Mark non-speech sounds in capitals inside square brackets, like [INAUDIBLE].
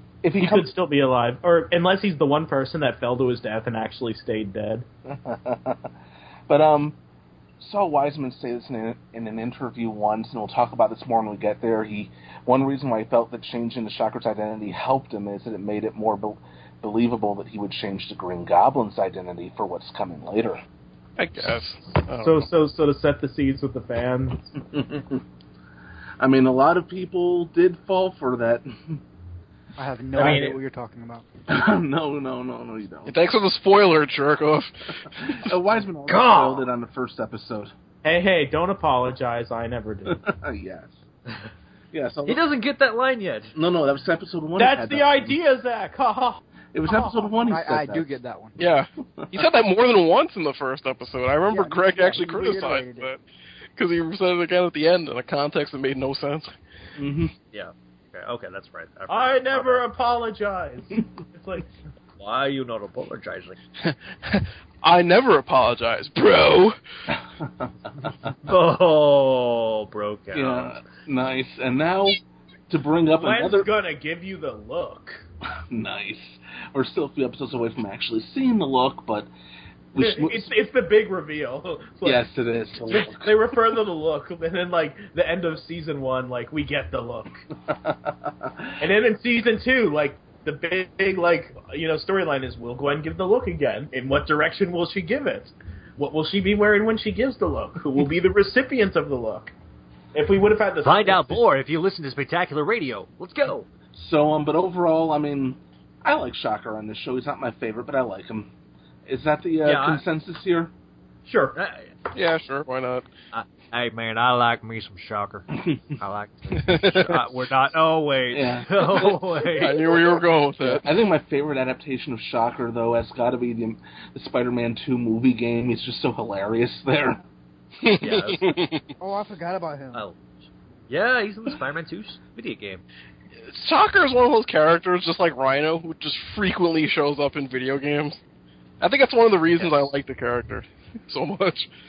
if he, he comes, could still be alive, or unless he's the one person that fell to his death and actually stayed dead. [LAUGHS] but um, saw Weisman say this in, a, in an interview once, and we'll talk about this more when we get there. He one reason why he felt that changing the Shocker's identity helped him is that it made it more be- believable that he would change the Green Goblin's identity for what's coming later. I guess. Um, So so so to set the seeds with the fans. [LAUGHS] I mean, a lot of people did fall for that. I have no I mean, idea it- what you're talking about. [LAUGHS] no, no, no, no, you don't. Thanks for the spoiler, jerk off. [LAUGHS] Weisman already God. spoiled it on the first episode. Hey hey, don't apologize. I never did. yes. Yeah, so He doesn't get that line yet. no, no, that was episode one. That's the that. idea, Zach. Ha ha. It was episode one. He said I, I that. do get that one. Yeah, [LAUGHS] he said that more than once in the first episode. I remember Yeah, Greg yeah, actually criticized reiterated that because he said it again at the end in a context that made no sense. hmm Yeah. Okay, okay that's right. I never forgot. apologize. [LAUGHS] it's like Why are you not apologizing? [LAUGHS] I never apologize, bro. Oh, broke out. Yeah, nice. And now to bring up Gwen's another gonna give you the look. [LAUGHS] nice. We're still a few episodes away from actually seeing the look, but we It- it's it's the big reveal. [LAUGHS] Like- yes, it is. the They, look. they refer to the look, [LAUGHS] and then like the end of season one, like we get the look, and then in season two, like the big, big like you know storyline is will Gwen give the look again? In what direction will she give it? What will she be wearing when she gives the look? Who will be the recipient of the look? If we would have had the Find out more if you listen to Spectacular Radio. Let's go. So, um, but overall, I mean, I like Shocker on this show. He's not my favorite, but I like him. Is that the uh, Yeah, I- consensus here? Sure. Yeah, sure, why not? I, hey man, I like me some shocker. [LAUGHS] I like. uh, we're not. Oh wait. Yeah. [LAUGHS] Oh wait. I knew where you were going with that. I think my favorite adaptation of Shocker, though, has got to be the, the Spider-Man 2 movie game. He's just so hilarious there. Yes. [LAUGHS] Oh, I forgot about him. Oh. Yeah, he's in the Spider-Man 2 video game. Shocker is one of those characters, just like Rhino, who just frequently shows up in video games. I think that's one of the reasons I like the character so much.